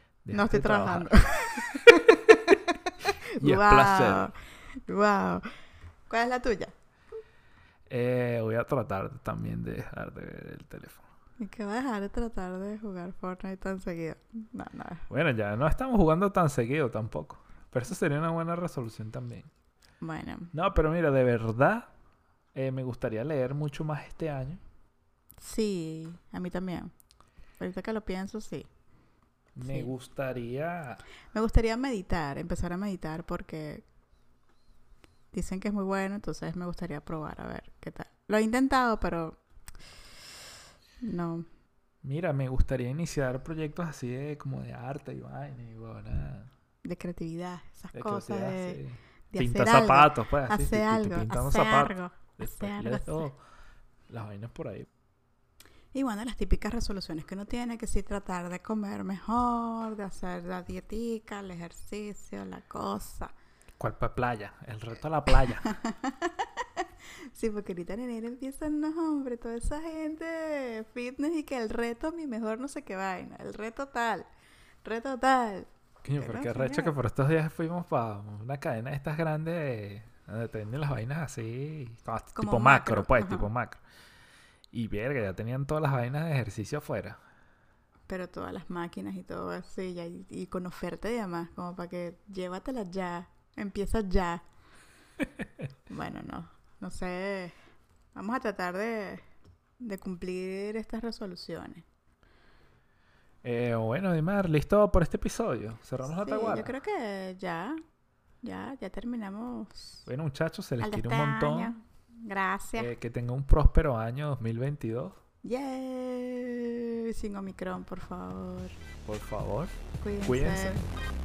dejas no estoy de trabajar. trabajando. Y es placer. Wow. ¿Cuál es la tuya? Eh, voy a tratar también de dejar de ver el teléfono. ¿Y qué va a dejar de tratar de jugar Fortnite tan seguido? No, no. Bueno, ya no estamos jugando tan seguido tampoco. Pero eso sería una buena resolución también. Bueno, No, pero mira, de verdad eh, me gustaría leer mucho más este año. sí, a mí también. Ahorita que lo pienso, sí. Me Sí. gustaría... Me gustaría meditar, empezar a meditar porque dicen que es muy bueno, entonces me gustaría probar a ver qué tal. Lo he intentado, pero no. Mira, me gustaría iniciar proyectos así de como de arte y vaina y huevonada. De creatividad, esas De cosas creatividad, de, sí. de pinta hacer algo. zapatos, pues. así, Hacer ti, ti, ti, algo, pintando hacer zapatos. algo. Después hacer le algo, dejo las vainas por ahí. Y bueno, las típicas resoluciones que uno tiene, que sí tratar de comer mejor, de hacer la dietica, el ejercicio, la cosa. ¿Cuál pa' playa? El reto a la playa. Sí, porque ahorita en enero empiezan los hombres, toda esa gente fitness y que el reto mi mejor no sé qué vaina, el reto tal, reto tal. Coño, Pero pero no, qué recho que señora. por estos días fuimos para una cadena de estas grandes de- donde te venden las vainas así, como hasta Como tipo macro, macro, pues, ajá. tipo macro. Y verga, ya tenían todas las vainas de ejercicio afuera. Pero todas las máquinas y todo así, ya, y, y con oferta y demás, como para que llévatela ya, empieza ya. bueno, no, no sé. Vamos a tratar de, de cumplir estas resoluciones. Eh, bueno, Dimar, listo por este episodio. Cerramos la Sí, taguada. yo creo que ya, ya, ya terminamos. Bueno, muchachos, se les al de quiere un este montón. año. Gracias. Eh, que tengan un próspero año 2022, Yay, sin Omicron, por favor. por favor. Cuídense. Cuídense.